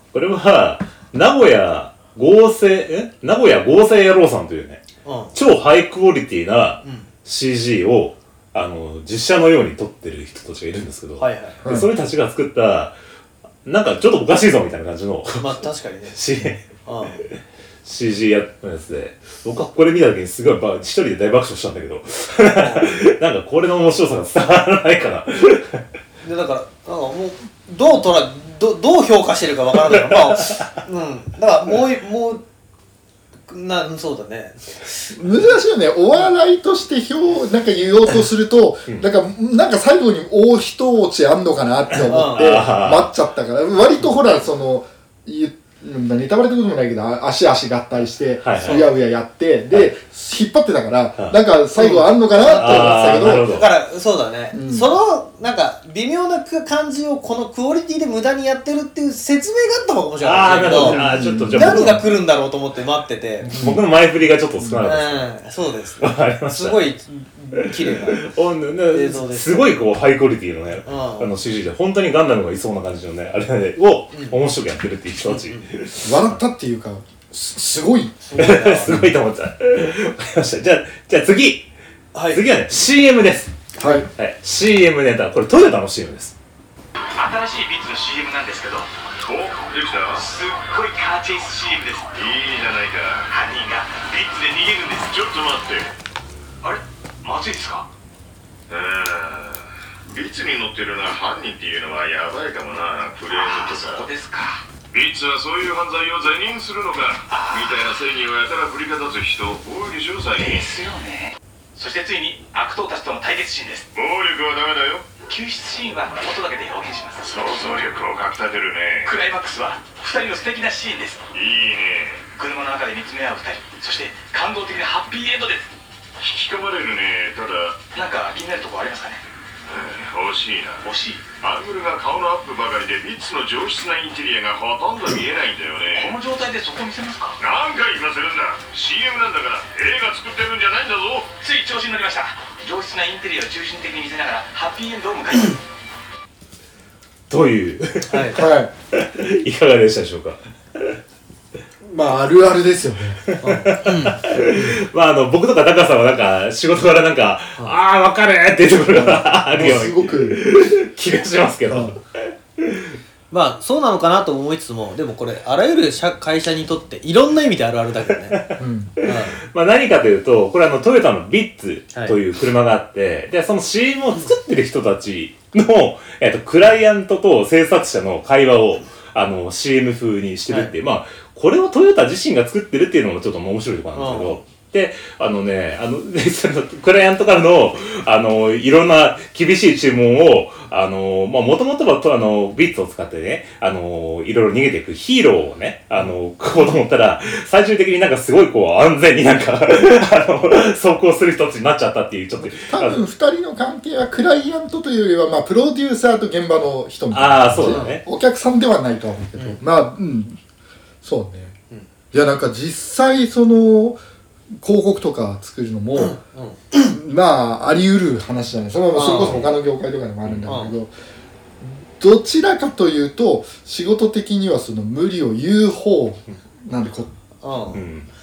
これは、名古屋合成、え名古屋合成野郎さんというね、そう超ハイクオリティなうん、 CG を、あの、実写のように撮ってる人たちがいるんですけうど、ん、はいはいでそれたちが作った、なんかちょっとおかしいぞみたいな感じの まあ確かにね C- う CG やのやつで、僕はこれ見た時にすごいば一人で大爆笑したんだけど、 なんかこれの面白さが伝わらないから、んでだからなんかもうどうとらどどう評価してるかわからないからまあうんだからもういもうなそうだね難しいよね。お笑いとして表なんか言おうとすると、なんかなんか最後に大一落ちあんのかなって思ってうん 待っちゃったから、割とほらその言うネタバレってこともないけど、あ足足合体してはいはいうやうややってはいで引っ張ってたからい、なんか最後あんのかなって思ってたあーなけるどほ。どだからそうだね、うんそのなんか微妙な感じをこのクオリティで無駄にやってるっていう説明があった方が面白かあっー、なたんけかどあー、ちょっとじゃあ何僕がの来るんだろうと思って待ってて僕の前振りがちょっと少なかったです。うんそうですわかりましたすごい綺麗なおね映像ですすごいこうハイクオリティのね、うんあの CG で本当にガンダムがいそうな感じのねあれを面白くやってるっていう人たち、笑ったっていうかすすごいすごい なすごいと思ってたわかりましたじゃあじゃあ次、はい次はね CM ですはいはい、CM ネタこれトヨタの CM です新しいビーツの CM なんですけどおできたすっごいカーチェイス CM ですいいじゃないか犯人がビーツで逃げるんですちょっと待ってあれまずいですかうんビーツに乗ってるのは犯人っていうのはやばいかもなクレームとそこかですかビーツはそういう犯罪を是認するのかみたいな正義をやたら振りかざす人多いでしょ最で近すよねそしてついに悪党たちとの対決シーンです暴力はダメだよ救出シーンは音だけで表現します想像力をかきたてるねクライマックスは2人の素敵なシーンですいいね車の中で見つめ合う2人そして感動的なハッピーエンドです引き込まれるねただ、なんか気になるとこありますかねうん惜しいな惜しいアングルが顔のアップばかりでビーツの上質なインテリアがほとんど見えないんだよこねの状態でそこ見せますか何回言わせるんだ CM なんだから映画作ってるんじゃないんだぞつい調子に乗りました上質なインテリアを中心的に見せながらハッピーエンドを迎えますという はいはいいかがでしたでしょうかまああるあるですよね まああの僕とかタカさんはなんか仕事からなんか、ああわかるっていうところがあるよすうごなく気がしますけど、うんまあそうなのかなと思いつつもでもこれあらゆる社会社にとっていろんな意味であるあるだけどね、うんうんまあ何かというとこれあのトヨタのビッツという車があって、でその CM を作ってる人たちの、えっと、クライアントと制作者の会話を、あの、CM 風にしてるっていう、まあ、これをトヨタ自身が作ってるっていうのもちょっと面白いところなんですけど、で、あのね、あの、 でそのクライアントからの、あの、いろんな厳しい注文を、あの、まあ、もともとは、とあの、ビッツを使ってね、あの、いろいろ逃げていくヒーローをね、あの、食おうと思ったら、最終的になんかすごいこう、安全になんか、 あの、走行する人たちになっちゃったっていう、ちょっと、多あの分2人の関係はクライアントというよりは、まあ、プロデューサーと現場の人みたいなああ、そうだね。お客さんではないとは思うけど、うんまあうんそうね、いやなんか実際その広告とか作るのも、まああり得る話じゃないそれはそれこそ他の業界とかでもあるんだけど、どちらかというと仕事的にはその無理を言う方なんでこうんううんん。